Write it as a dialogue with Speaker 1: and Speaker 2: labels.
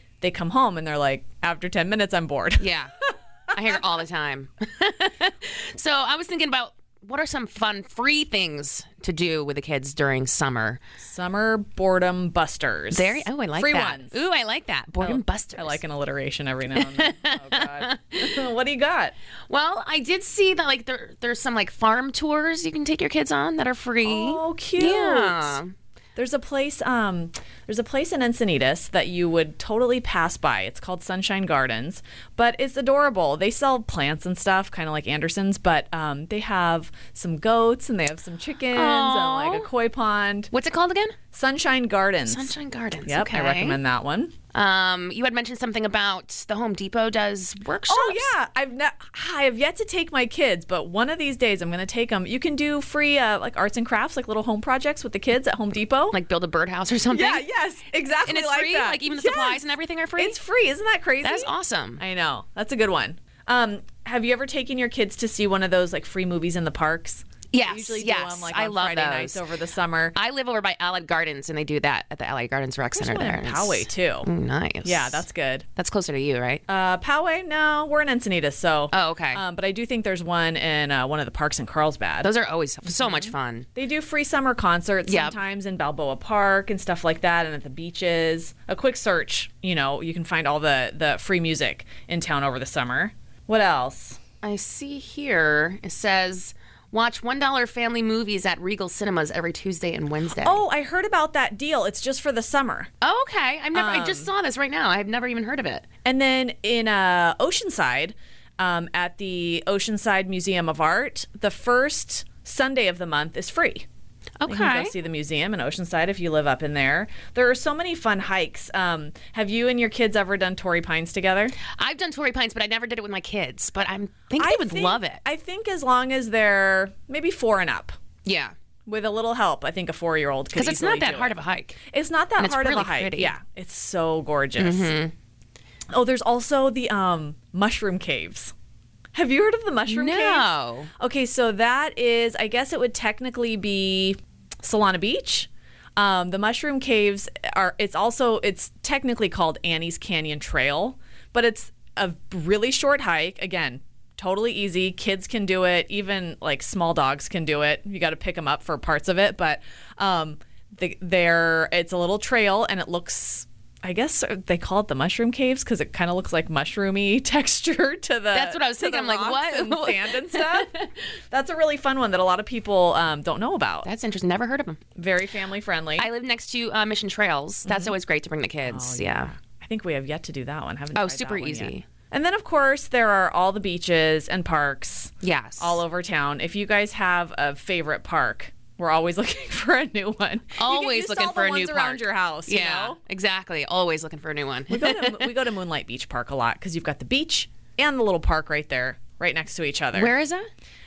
Speaker 1: they come home and they're like, after 10 minutes, I'm bored.
Speaker 2: Yeah. I hear it all the time. so I was thinking about what are some fun free things to do with the kids during summer?
Speaker 1: Summer boredom busters.
Speaker 2: There oh I like
Speaker 1: Free
Speaker 2: that.
Speaker 1: ones.
Speaker 2: Ooh, I like that. Boredom busters.
Speaker 1: I like an alliteration every now and then. oh, God. what do you got?
Speaker 2: Well, I did see that like there there's some like farm tours you can take your kids on that are free.
Speaker 1: Oh, cute.
Speaker 2: Yeah.
Speaker 1: There's a place. Um, there's a place in Encinitas that you would totally pass by. It's called Sunshine Gardens, but it's adorable. They sell plants and stuff, kind of like Anderson's, but um, they have some goats and they have some chickens and like a
Speaker 2: Aw.
Speaker 1: koi pond.
Speaker 2: What's it called again?
Speaker 1: Sunshine Gardens.
Speaker 2: Sunshine Gardens.
Speaker 1: Yep,
Speaker 2: okay.
Speaker 1: I recommend that one.
Speaker 2: Um, you had mentioned something about the Home Depot does workshops.
Speaker 1: Oh yeah, I've ne- I have yet to take my kids, but one of these days I'm going to take them. You can do free uh, like arts and crafts, like little home projects with the kids at Home Depot.
Speaker 2: Like build a birdhouse or something.
Speaker 1: yeah, yes, exactly.
Speaker 2: And it's
Speaker 1: like
Speaker 2: free?
Speaker 1: that.
Speaker 2: Like even the
Speaker 1: Yes.
Speaker 2: supplies and everything are free?
Speaker 1: It's free. Isn't that crazy?
Speaker 2: That's awesome.
Speaker 1: I know. That's a good one. Um, have you ever taken your kids to see one of those like free movies in the parks? They
Speaker 2: Yes,
Speaker 1: usually do
Speaker 2: yes.
Speaker 1: 'em, like,
Speaker 2: I
Speaker 1: on
Speaker 2: love
Speaker 1: Friday
Speaker 2: those.
Speaker 1: nights over the summer.
Speaker 2: I live over by Allied Gardens, and they do that at the Allied Gardens Rec Center
Speaker 1: one
Speaker 2: there.
Speaker 1: in
Speaker 2: and
Speaker 1: Poway
Speaker 2: it's-
Speaker 1: too.
Speaker 2: Ooh, nice.
Speaker 1: Yeah, that's good.
Speaker 2: that's closer to you, right?
Speaker 1: Uh, Poway? No, we're in Encinitas, so.
Speaker 2: Oh, okay.
Speaker 1: Um, but I do think there's one in uh, one of the parks in Carlsbad.
Speaker 2: Those are always so
Speaker 1: mhm.
Speaker 2: much fun.
Speaker 1: They do free summer concerts
Speaker 2: Yep.
Speaker 1: sometimes in Balboa Park and stuff like that, and at the beaches. A quick search, you know, you can find all the the free music in town over the summer. What else?
Speaker 2: I see here it says watch one dollar family movies at Regal Cinemas every Tuesday and Wednesday.
Speaker 1: Oh, I heard about that deal. It's just for the summer.
Speaker 2: Oh, okay. I've never. I just
Speaker 1: Um,
Speaker 2: saw this right now. I've never even heard of it.
Speaker 1: And then in uh, Oceanside, um, at the Oceanside Museum of Art, the first Sunday of the month is free. You can
Speaker 2: Okay.
Speaker 1: go see the museum in Oceanside if you live up in there. There are so many fun hikes. Um, have you and your kids ever done Torrey Pines together?
Speaker 2: I've done Torrey Pines, but I never did it with my kids. But I'm think they would
Speaker 1: think-
Speaker 2: love it.
Speaker 1: I think as long as they're maybe four and up,
Speaker 2: yeah,
Speaker 1: with a little help, I think a four-year-old could.
Speaker 2: because it's not
Speaker 1: easily
Speaker 2: that
Speaker 1: do
Speaker 2: hard of
Speaker 1: it.
Speaker 2: a hike.
Speaker 1: It's not that
Speaker 2: it's
Speaker 1: hard
Speaker 2: really
Speaker 1: of a hike.
Speaker 2: pretty. Mm-hmm.
Speaker 1: Yeah, it's so gorgeous. Oh, there's also the um, mushroom caves. Have you heard of the mushroom caves?
Speaker 2: No.
Speaker 1: Okay, so that is, I guess it would technically be Solana Beach. Um, the mushroom caves are. It's also it's technically called Annie's Canyon Trail, but it's a really short hike. Again, totally easy. Kids can do it. Even like small dogs can do it. You got to pick them up for parts of it, but um, the, there it's a little trail and it looks. I guess they call it the mushroom caves because it kind of looks like mushroomy texture to the.
Speaker 2: That's what I was
Speaker 1: to the
Speaker 2: thinking. I'm like,
Speaker 1: rocks
Speaker 2: what?
Speaker 1: and sand and stuff. That's a really fun one that a lot of people um, don't know about.
Speaker 2: That's interesting. Never heard of them.
Speaker 1: Very family friendly.
Speaker 2: I live next to uh, Mission Trails. That's
Speaker 1: Mm-hmm.
Speaker 2: always great to bring the
Speaker 1: Oh,
Speaker 2: kids. yeah.
Speaker 1: I think we have yet to do that one. Haven't
Speaker 2: Oh,
Speaker 1: tried that
Speaker 2: super
Speaker 1: one
Speaker 2: easy.
Speaker 1: yet. And then of course there are all the beaches and parks
Speaker 2: Yes.
Speaker 1: all over town. If you guys have a favorite park, we're always looking for a new one. You can
Speaker 2: always
Speaker 1: just
Speaker 2: looking
Speaker 1: all
Speaker 2: for
Speaker 1: the
Speaker 2: a new
Speaker 1: ones around
Speaker 2: park.
Speaker 1: your house. you
Speaker 2: Yeah,
Speaker 1: know?
Speaker 2: exactly. Always looking for a new one.
Speaker 1: we go to we go to Moonlight Beach Park a lot because you've got the beach and the little park right there, right next to each other.
Speaker 2: Where is that?